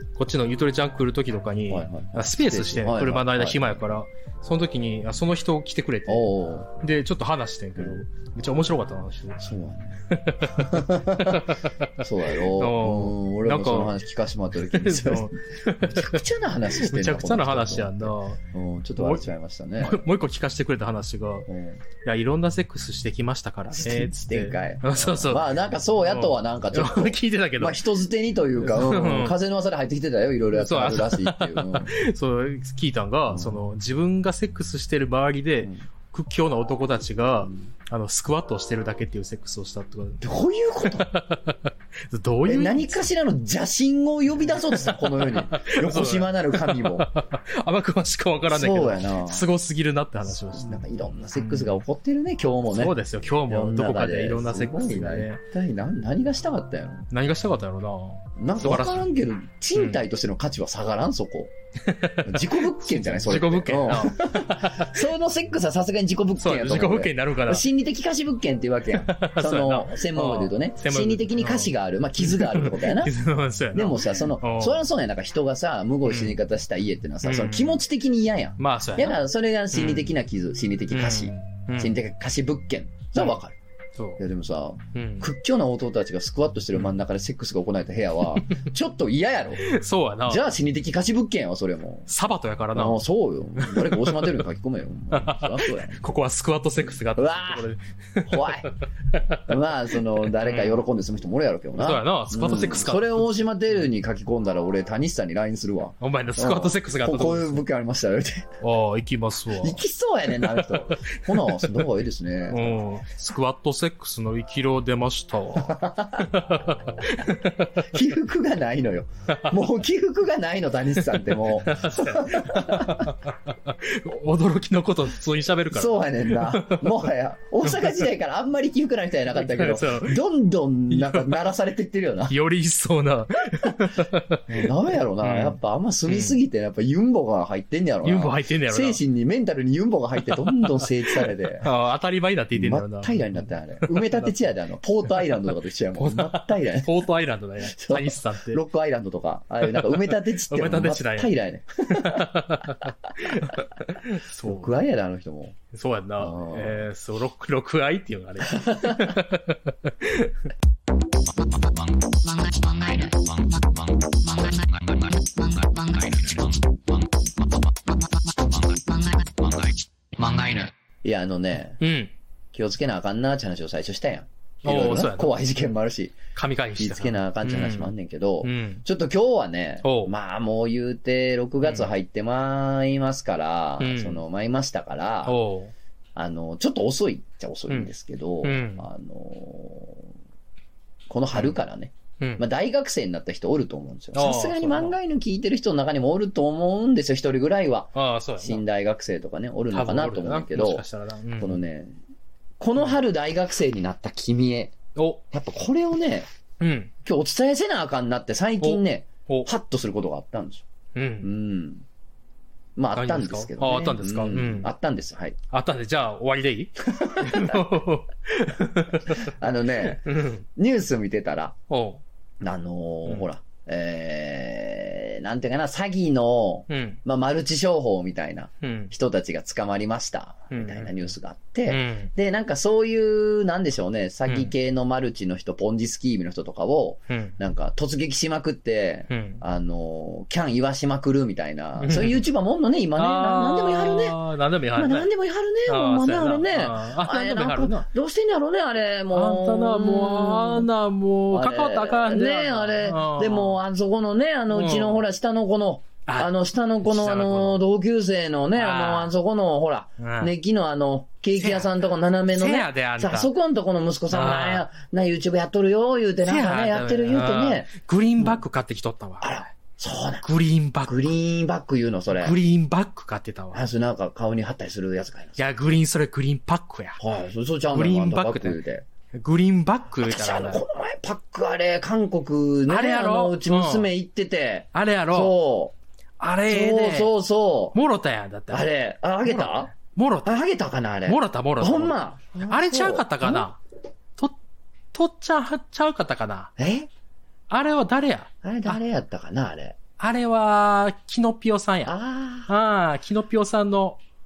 こっちのゆとりちゃん来る時とかにはいはい、あスペースしてん、はいはい車の間暇やから、その時に、あその人来てくれて、おおで、ちょっと話してんけど、めっちゃ面白かったなあ の人。 そうやね。そうやろ。うん俺もその話聞かしてもらった時にさ、め ちゃくちゃな話してんなめちゃくちゃな話やんな。こもの人うん、ちょっと笑っちゃいましたね。うもう一個聞かせてくれた話が、いうんや、いろんなセックスしてきましたからね。してつっしてんかい そうそう。まあなんかそうやとはなんかちょっと。 聞いてたけど、まあ人捨てにというか、うんうん風の噂で入ってきてたよ、いろいろやってるらしいっていう。うんそう、聞いたんが、うんその、自分がセックスしてる周りで、屈強な男たちうが、んあの、スクワットをしてるだけっていうセックスをしたってこどういうことと。どういえう何かしらの邪神を呼び出そうとした、この世に。横島なる神も。甘くはしかわからないけそうど、やな。すごすぎるなって話をしなんかた。いろんなセックスが起こってるね、今日もね。そうですよ、今日もどこかでいろんなセックスががねね。。一体何何がしたかったんやろ何がしたかったんやろなんか分からんけど、賃貸としての価値は下がらん、 そこ。事故物件じゃないなそれ自って。己物件やなうん。 そのセックスはさすがに事故物そ件うや、やと自己思う物よ。件になる から。心理的瑕疵物件っていうわけやん。そ そうやの、専門用語で言うとねうん、専門用語心理的に瑕疵がある、まあ傷があるってこと やな。そうやなでもさ、そのう、んそりゃそうやん。なんか人がさ、無謀死に方した家ってのはうさ、んその気持ち的に嫌やん。まあ、そうだやかな。らそれが心理的な傷、心理的瑕疵、うん心理的瑕疵物件。それは分かる。そういやでもさ、うん屈強な弟たちがスクワットしてる真ん中でセックスが行われた部屋 は、ちょっと嫌やろ。そうやなじ。ゃあ心理的貸し物件やわ、それも。サバトやからな。ああそうよ。誰か大島てるの書き込め よ。そりゃそうやここはスクワットセックスがあったってところで。怖い。まあ、その、誰か喜んで済む人もおるやろうけどな。そうやな、スクワットセックスうんかそ。れを大島てるに書き込んだら、俺、谷さんに LINE するわ。お前のスクワットセックスがあっこたとここうろいうで物件ありましたよ って。ああ、行きますわ。行きそうやねんな、あの人。ほな、その方がいいですうね。ん。スクワットセックスの生き量出ました わ。 起伏がないのよ。もう起伏がないの、谷さんってもう。驚きのこと普通に喋るから。そうやねん な。もはや、大阪時代からあんまり起伏ないみたいなかったけど そう、どんどんなんか鳴らされてってるよ な。より一層な、ダメやろな。うんやっぱあんま住みすぎて、やっぱユンボが入ってんねやろな。ユンボ入ってんねやろな。精。神に、メンタルにユンボが入ってどんどん整地されてああ、当たり前になっていってん真だよっな。平らになったよあれ。埋め立て地やで、あ の、ポートアイランドとかと一緒やもん。真っ平らやね。ポートアイランドだよ。そうタニスさんって。ロックアイランドとか、あれ、なんか埋め立て地ってもう 埋め立真て地なっんや平らやね。そ僕はやで、あの人も。う。そうやんなうん。えー、そう、ロック、ロックアイっていうのがあれ。漫画漫画犬漫画漫画漫画漫画漫画漫画犬漫画犬。いや、あのね、うん。気をつけなあかんなって話を最初したやん。おーいろいろそうやなな怖い事件もあるし、神回避気しをた。つけなあかんって話もあんねんけどう、ん。ちょっと今日はねお、うまあもう言うて、6月入ってまいますから、うんその、まいましたから、おう。あの、ちょっと遅いっちゃ遅いんですけど、うんうんあの、この春からね、うんまあ、。大学生になった人おると思うんですよ。あさあすがにそうだな漫画犬聞いてる人の中にもおると思うんですよ、一人ぐらいは。ああ、そうや新な。大学生とかね、おるのかなと思うんだけ多分どおるよなもしか、したらな。うんこのね、この春大学生になった君へ、お、やっぱこれをね、うん。今日お伝えせなあかんなって最近ね、お、ハッとすることがあったんですよ。う。うんん。まあ、あったんですけど、ね。ああったんですかううんあったんです。 はい。あったんで、じゃあ終わりで いいあのね、うんニュース見てたら、おうあのーうんほら、えー、なんていうかな、詐欺の、うん。まあ、マルチ商法みたいなうん。人たちが捕まりました、うんみたいなニュースがあっうて、ん。で、なんかそういう、なんでしょうね、詐欺系のマルチの人、ポンジスキームの人とかを、うん。なんか突撃しまくって、うん。あのー、キャン言わしまくるみたいなう、んそういう YouTuber もんのね、今ね、ななんでもやるね。ね。何でもや今るね。なんでもやるね、あーほんまね、そあうれやね。なあーあれ何でもやなるんかな。、どうしてんやろうね、あれ、もう。あんたな、もう、あんな、もう、あれ関わったらあかんねであれう。んでも、あそこのね、あの、うんうちのほら、下の子の、ああの、下の子の、下あの子の、の同級生のね、あの、あーあそこの、ほら、うんね、木のあの、ケーキ屋さんとこ斜めのせねや、で、あんさた。あそこんとこの息子さんが、あーなんや、な、YouTube やっとるよ、言うて、なんかね、せやってる言うてね。。うんグリーンバック買ってきとったわ。あら、そうなん。グリーンバック。グリーンバック言うの、それ。グリーンバック買ってたわ。あ、それなんか顔に貼ったりするやつかいな。いや、グリーン、それグリーンパックや。はい、そそうちゃうのグリーンバックってなんとか言うて。グリーンバック言う私、たあの、ら、この前、パックあれ、韓国ね、あれやろのうち娘行ってて。あれやろ、そあう。れええそうね、そうそう。もろたやん、だって。あれ、あ、あげたもろあた。あげたかなあれ。もろた、もろた。ほんま。あれちゃうかったかなと、とっちゃはちゃうかったかなえあれは誰やあれ誰やったかなあれ。あれは、キノピオさんや。ああ。ああ、キノピオさんの